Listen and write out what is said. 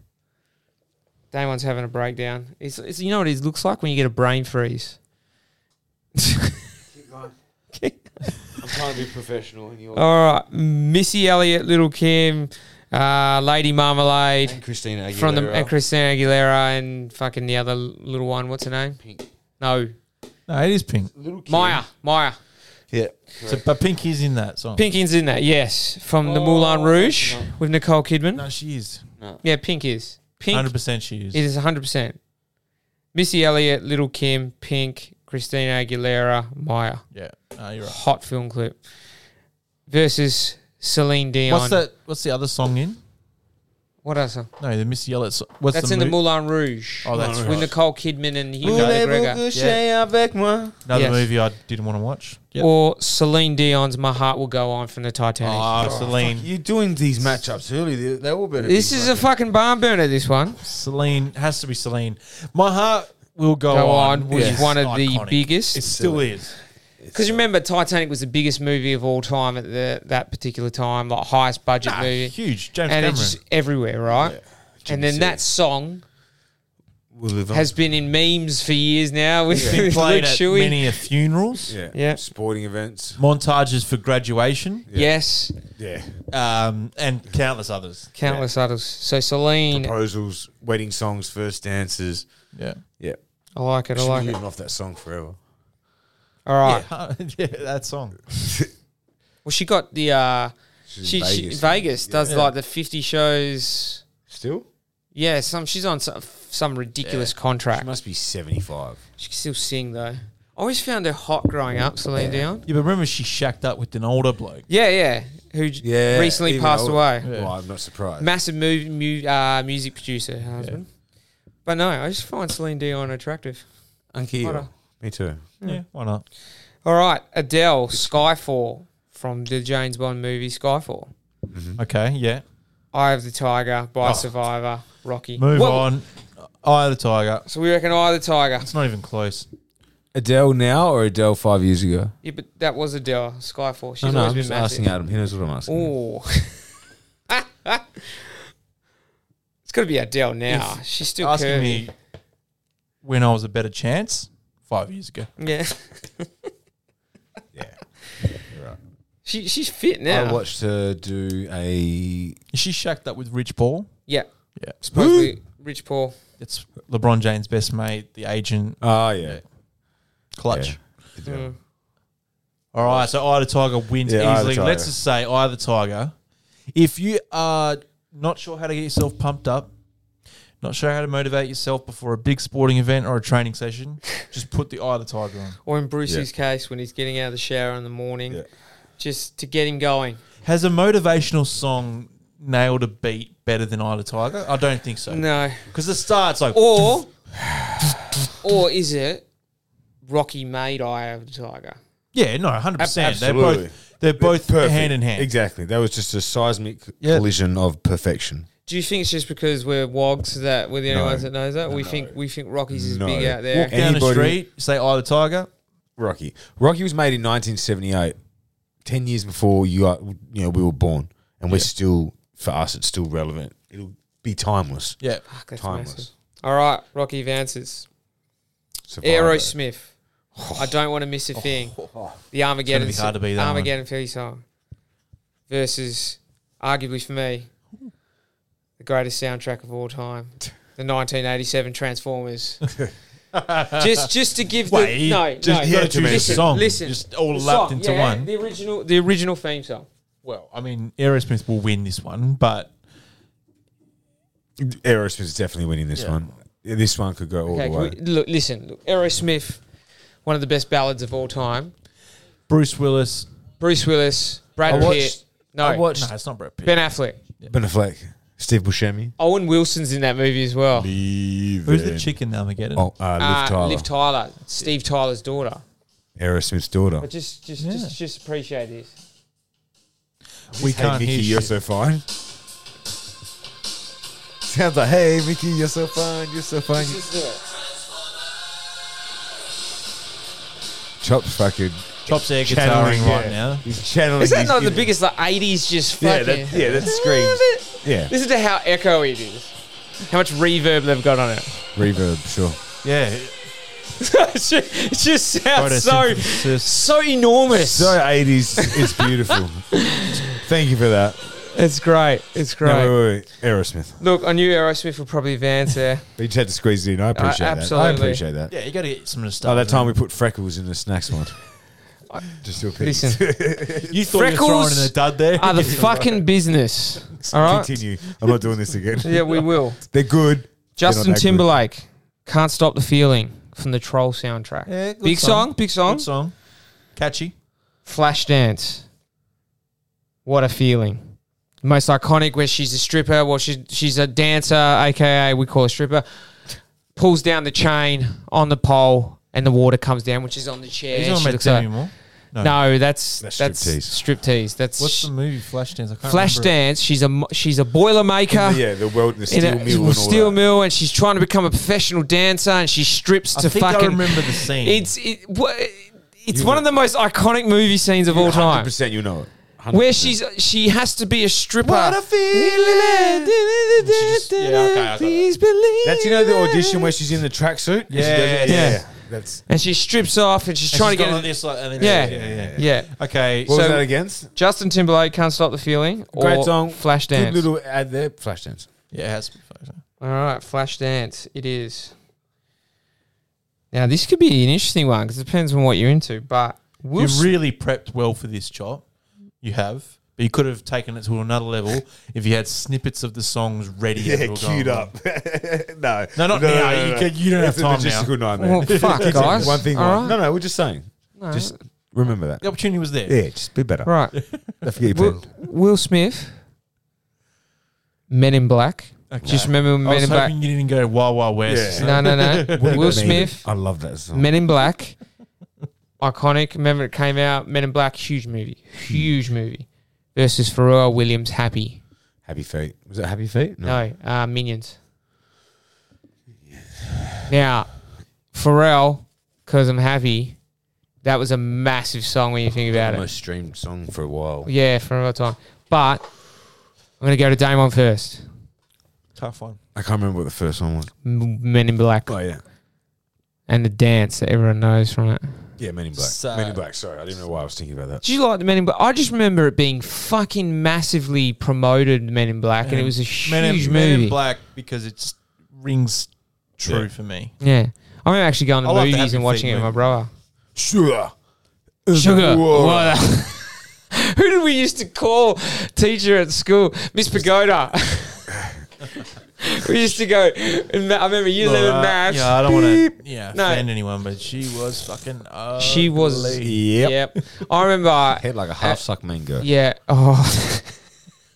Damon's having a breakdown. It's, it's, you know what it looks like when you get a brain freeze. I'm trying to be professional and you're All right, Missy Elliott, Little Kim, uh, Lady Marmalade and Christina Aguilera. from the and Christina Aguilera and fucking the other little one. What's her name? Pink. No, No, it is pink. Little kid. Maya. Maya. Yeah. So, but pink is in that song. Pinkin's in that. Yes, from the Moulin Oh, Rouge no. with Nicole Kidman. No, she is. Yeah, Pink is Pink. Hundred percent, she is. It is 100%. Missy Elliott, Little Kim, Pink, Christina Aguilera, Maya. Yeah, no, you're right. Hot film clip. Versus Celine Dion. What's that? What's the other song in? What else? No, the Missy Elliott. song. What's That's the in the mo- Moulin Rouge. Oh, that's With right. Nicole Kidman and Hugh Moulin McGregor. Another Yes. Oh. movie I didn't want to watch. Yep. Or Celine Dion's My Heart Will Go On from the Titanic. Ah, Celine. You're doing these matchups early. They, they all better. this be is a fucking- fucking barn burner, this one. Celine has to be Celine. My heart will go, Go On was is one of the iconic. biggest. It still is. Because remember, Titanic was the biggest movie of all time at the, that particular time, like highest budget Nah, movie. huge. James and Cameron. it's just everywhere, right? Jimmy And then said. that song We'll live on. has been in memes for years now with, It's been with played Luke at Shuey. many a funerals. yeah. Yeah. Sporting events. Montages for graduation, Yes, Yeah. um, and countless others. countless others. So Celine, Proposals, wedding songs, first dances. Yeah, Yeah. I like it. I Should like be it. living off that song forever. All right. yeah. yeah that song. Well, she got the uh, She's she in Vegas, she, Vegas. Vegas does Yeah. like the fifty shows. Still? Yeah, some she's on some, some ridiculous contract. She She, must be 75. can still sing though. I always found her hot growing up, Celine Dion. Yeah, but remember she shacked up with an older bloke. Yeah, yeah. Who j- recently even passed older. away. Well, I'm not surprised. massive mu- mu- uh, music producer her husband. But no, I just find Celine Dion attractive. Uncle. Me too. Yeah, why not? All right, Adele, Skyfall from the James Bond movie Skyfall. Okay, yeah. Eye of the Tiger by Oh. Survivor, Rocky. Move Whoa. on. Eye of the Tiger. So we reckon Eye of the Tiger. It's not even close. Adele now or Adele five years ago? Yeah, but that was Adele, Skyfall. She's No, no, always I'm been just massive. asking Adam. He knows what I'm asking. Oh. it's got to be Adele now. She's still Asking curvy. me when I was a better chance five years ago. Yeah. Yeah. You're right. She, she's fit now. I watched her do a. Is she shacked up with Rich Paul? Yeah. Yeah. Supposedly Rich Paul. It's LeBron James' best mate, the agent, Oh, yeah. clutch. Yeah. Mm. All right, so Eye of the Tiger wins Yeah, Eye of the easily. Tiger. Let's just say Eye of the Tiger. If you are not sure how to get yourself pumped up, not sure how to motivate yourself before a big sporting event or a training session, just put the Eye of the Tiger on. Or in Brucey's Yeah. case, when he's getting out of the shower in the morning, Yeah. just to get him going. Has a motivational song nailed a beat better than Eye of the Tiger? I don't think so. No. Because the start's like, Or, or is it Rocky made Eye of the Tiger? yeah, no, 100%. Absolutely. They're both, they're both Perfect. hand in hand. Exactly. That was just a seismic Yeah. collision of perfection. Do you think it's just because we're wogs that we're the only No. ones that knows that? We think we think Rocky's is No. big out Walk there. down the Anybody- street, say Eye of the Tiger. Rocky. Rocky was made in 1978, 10 years before you are, you know we were born, and we're still for us it's still relevant. It'll be timeless. Yeah. Fuck, that's timeless. massive. All right, Rocky advances. Survivor. Aerosmith. Oh. I don't want to miss a thing. The Armageddon, It's gonna be hard to beat that one. Armageddon Philly song versus, arguably for me, the greatest soundtrack of all time, the 1987 Transformers. just, just to give the Wait, no, just no, you gotta choose a listen, song. Listen, Just all The lapped song, into yeah, one. The original, the original theme song. Well, I mean, Aerosmith will win this one, but Aerosmith is definitely winning this one. This one could go all Okay, the can way. we, look, listen, look, Aerosmith, one of the best ballads of all time. Bruce Willis. Bruce Willis, Brad I watched- Pitt, no, I watched No, it's not Brad Pitt. Ben Affleck. Ben Affleck, Steve Buscemi. Owen Wilson's in that movie as well. Who's the chick in Armageddon? Oh, uh, Liv uh, Tyler, Liv Tyler, Steve Tyler's daughter. Aerosmith's daughter. But just, just, just, just appreciate this. we Hey, can't Mickey, hear you're shit. so fine. Sounds like, hey, Mickey, you're so fine, you're so fine. Just do it. Chops fucking Chops air Channeling, guitaring right yeah. now. He's channeling. Is that his not the inner- biggest like eighties just Yeah, fucking? that, yeah, that screams. Yeah, Listen to how echoey it is. How much reverb they've got on it. reverb, sure. Yeah, It's ju- it just sounds so photosynthesis. so enormous. So eighties, it's beautiful. Thank you for that. it's great. It's great. No, wait, wait, wait. Aerosmith. Look, I knew Aerosmith would probably advance there. You just had to squeeze it in. I appreciate Uh, absolutely. that. I appreciate that. yeah, you got to get some of the stuff. Oh, that time we put freckles in the snacks one. Just to appease. Listen, you thought you were throwing in Freckles the dud there. are the fucking business. All right. Continue. I'm not doing this again. Yeah, we will. They're good. They're not Justin that good. Timberlake, "Can't Stop the Feeling" from the Troll soundtrack. Yeah, good big song. song, big song. Good song, catchy. Flashdance. What a feeling. Most iconic where she's a stripper, well she's she's a dancer, aka we call her stripper. Pulls down the chain on the pole and the water comes down, which is on the chair. He's not She made looks Demi like- Moore. No. no, that's That's that's striptease. That's What's the sh- movie Flashdance? I can't remember. Flashdance. She's a mo- she's a boilermaker. Yeah, the world, the In steel a mill, and all steel that. mill, and she's trying to become a professional dancer, and she strips I to think fucking. I remember the scene. It's it, wha- it's one of the most iconic movie scenes of all time. 100% you know it. 100%. Where she's she has to be a stripper. What a feeling. just- yeah, okay, I got it. Please believe. That's you know the audition where she's in the tracksuit. And she does it? Yeah. That's and she strips off and she's And trying she's to got get like this, like, and then Yeah. yeah, yeah, yeah. Yeah, Okay, what so was that against? Justin Timberlake can't stop the feeling. Great or song, Flashdance. Good little ad there, Flashdance. yeah, it has to be Flashdance. All right, Flashdance. It is. Now this could be an interesting one because it depends on what you're into. But we'll you really prepped well for this chop. You have. But you could have taken it to another level if you had snippets of the songs ready. as we were going along. no, No, not now. You can- you don't It's have time a now. logistical nightmare. Well, fuck, Continue. guys. One thing. All one- right. No, no. We're just saying. No. Just remember that. The opportunity was there. Yeah, just be better. right. Don't forget your Will, pen. Will Smith, Men in Black. Okay. Just remember I Men was in hoping Black. you didn't go Wild Wild West. Yeah. No, no, no. Will Smith, I love that song. Men in Black, iconic. Remember it came out. Men in Black, huge movie, huge movie. Versus Pharrell Williams, Happy. Happy Feet. Was it Happy Feet? No, uh, Minions. Now, Pharrell, because I'm happy. That was a massive song when you think about it. Most streamed song for a while. Yeah, for another time. But I'm gonna go to Damon first. Tough one. I can't remember what the first one was. M- Men in Black. Oh, yeah. and the dance that everyone knows from it. Yeah, Men in Black. So- Men in Black. Sorry, I didn't know why I was thinking about that. Do you like the Men in Black? I just remember it being fucking massively promoted, Men in Black, and it was a huge Men in, movie. Men in Black because it rings true Yeah. for me. Yeah, I remember actually going to I like the movies and Happy watching Feet it with my movie. brother. Sure. Sugar. What a- Who did we used to call teacher at school? Miss Pagoda. we used to go. and ma- I remember year eleven Laura, maths. Yeah, I don't want to yeah, No. offend anyone, but she was fucking. Ugly. She was. Yep. Yep. I remember Head like a half suck mango. Yeah. Oh.